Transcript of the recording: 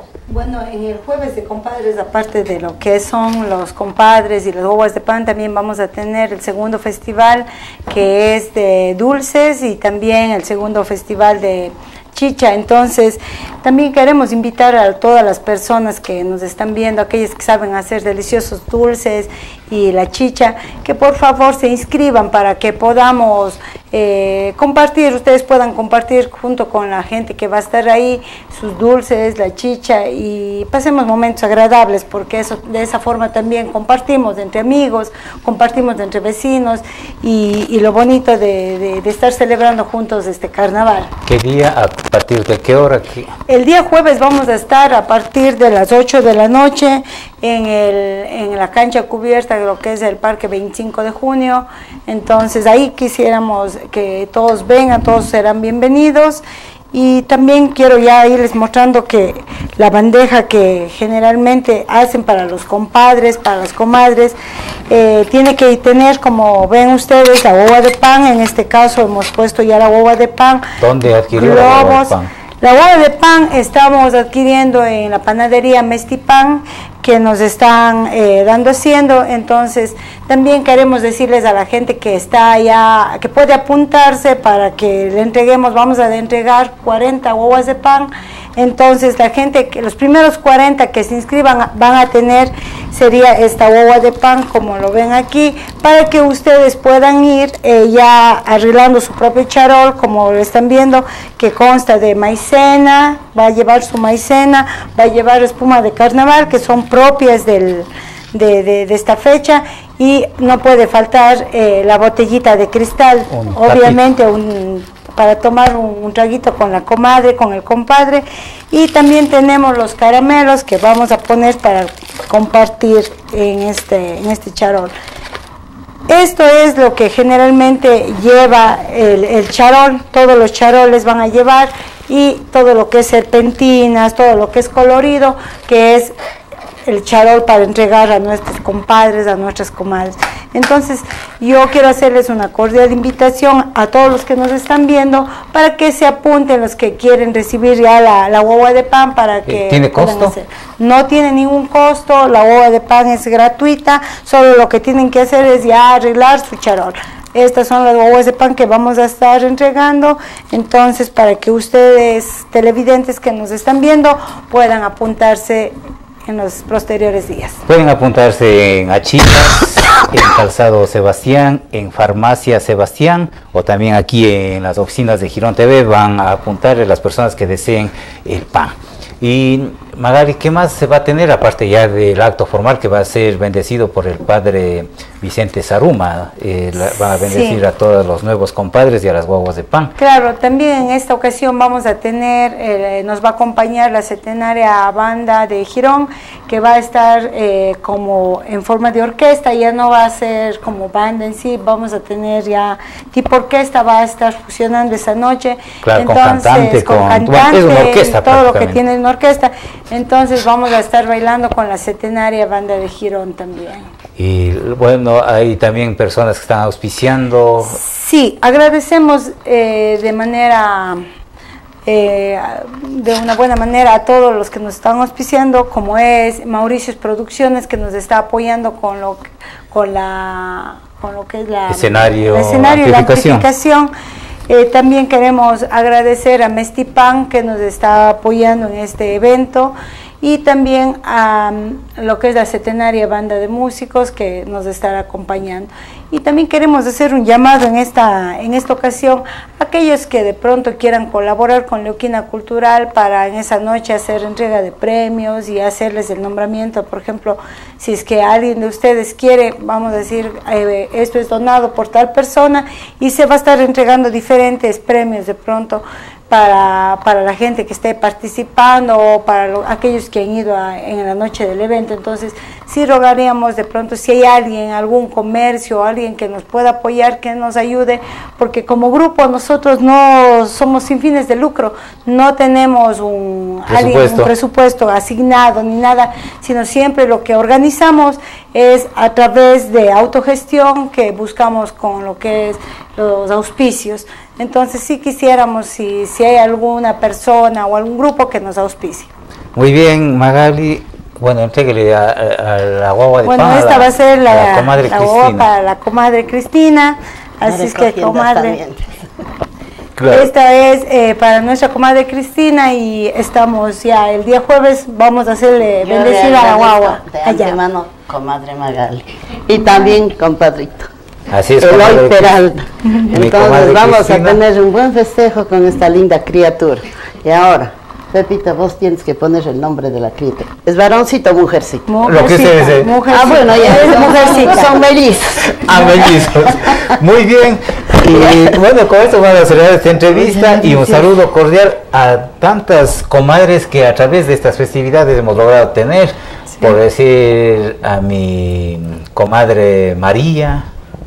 Bueno, en el jueves de compadres, aparte de lo que son los compadres y las bobas de pan, también vamos a tener el segundo festival que es de dulces y también el segundo festival de chicha. Entonces, también queremos invitar a todas las personas que nos están viendo, aquellas que saben hacer deliciosos dulces y la chicha, que por favor se inscriban para que podamos eh, compartir, ustedes puedan compartir junto con la gente que va a estar ahí sus dulces, la chicha y pasemos momentos agradables porque eso de esa forma también compartimos entre amigos, compartimos entre vecinos y, lo bonito de, estar celebrando juntos este carnaval. ¿Qué a partir de qué hora? El día jueves vamos a estar a partir de las 8 de la noche en, el, en la cancha cubierta de lo que es el Parque 25 de junio. Entonces ahí quisiéramos que todos vengan, todos serán bienvenidos. Y también quiero ya irles mostrando que la bandeja que generalmente hacen para los compadres, para las comadres, eh, tiene que tener, como ven ustedes, la boba de pan. En este caso hemos puesto ya la boba de pan. ¿Dónde adquirió la boba de pan? La boba de pan estamos adquiriendo en la panadería Mestipan que nos están eh, dando haciendo, entonces también queremos decirles a la gente que está allá, que puede apuntarse para que le entreguemos, vamos a entregar 40 bobas de pan entonces la gente, que los primeros 40 que se inscriban van a tener, sería esta boba de pan como lo ven aquí, para que ustedes puedan ir eh, ya arreglando su propio charol, como lo están viendo, que consta de maicena, va a llevar su maicena, va a llevar espuma de carnaval, que son propias del, de, esta fecha y no puede faltar eh, la botellita de cristal, obviamente un para tomar un, traguito con la comadre, con el compadre. Y también tenemos los caramelos que vamos a poner para compartir en este, en este charol. Esto es lo que generalmente lleva el, el, charol, todos los charoles van a llevar y todo lo que es serpentinas, todo lo que es colorido, que es el charol para entregar a nuestros compadres, a nuestras comadres. Entonces, yo quiero hacerles una cordial invitación a todos los que nos están viendo para que se apunten los que quieren recibir ya la, la guagua de pan para que... ¿Tiene costo? No tiene ningún costo, la guagua de pan es gratuita, solo lo que tienen que hacer es ya arreglar su charol. Estas son las guaguas de pan que vamos a estar entregando, entonces para que ustedes televidentes que nos están viendo puedan apuntarse en los posteriores días. Pueden apuntarse en Achitas, en Calzado Sebastián, en Farmacia Sebastián o también aquí en las oficinas de Girón TV van a apuntarle las personas que deseen el pan. Y Magali, ¿qué más se va a tener aparte ya del acto formal que va a ser bendecido por el padre Vicente Saruma? Eh, va a bendecir a todos los nuevos compadres y a las guaguas de pan. Claro, también en esta ocasión vamos a tener, eh, nos va a acompañar la centenaria banda de Girón, que va a estar eh, como en forma de orquesta, ya no va a ser como banda en sí, vamos a tener ya tipo orquesta, va a estar fusionando esa noche. Claro, con cantante, con, cantante, orquesta, todo lo que tiene una orquesta. Entonces vamos a estar bailando con la centenaria banda de Girón también. Y bueno, hay también personas que están auspiciando. Sí, agradecemos eh, de manera, eh, de una buena manera a todos los que nos están auspiciando, como es Mauricios Producciones que nos está apoyando con lo, con la, con lo que es la escenario, el escenario la amplificación. Eh, también queremos agradecer a Mestipan que nos está apoyando en este evento y también a mm, lo que es la Centenaria Banda de Músicos que nos estará acompañando. Y también queremos hacer un llamado en esta, en esta ocasión a aquellos que de pronto quieran colaborar con Leuquina Cultural para en esa noche hacer entrega de premios y hacerles el nombramiento. Por ejemplo, si es que alguien de ustedes quiere, vamos a decir, eh, esto es donado por tal persona y se va a estar entregando diferentes premios de pronto para, para, la gente que esté participando o para aquellos que han ido en la noche del evento. Entonces, sí rogaríamos de pronto si hay alguien, algún comercio, alguien que nos pueda apoyar, que nos ayude, porque como grupo nosotros no somos sin fines de lucro, no tenemos un presupuesto, un presupuesto asignado ni nada, sino siempre lo que organizamos es a través de autogestión que buscamos con lo que es los auspicios. Entonces sí quisiéramos si, si hay alguna persona o algún grupo que nos auspicie. Muy bien, Magali. Bueno, entréguele a, la guagua de Bueno, esta va a ser la, comadre guagua para la comadre Cristina. Así es que, comadre. Esta es eh, para nuestra comadre Cristina y estamos ya el día jueves vamos a hacerle bendecir a la guagua. De antemano, comadre Magali. Y también compadrito. Así es, Eloy Peralta. Entonces vamos a tener un buen festejo con esta linda criatura. Y ahora, Pepita, vos tienes que poner el nombre de la criatura. ¿Es varoncito o mujercito? Lo que se dice. Ah, bueno, ya es mujercita. Son mellizos. Ah, mellizos. Muy bien. Y bueno, con esto vamos a cerrar esta entrevista y un saludo cordial a tantas comadres que a través de estas festividades hemos logrado tener. Por decir a mi comadre María,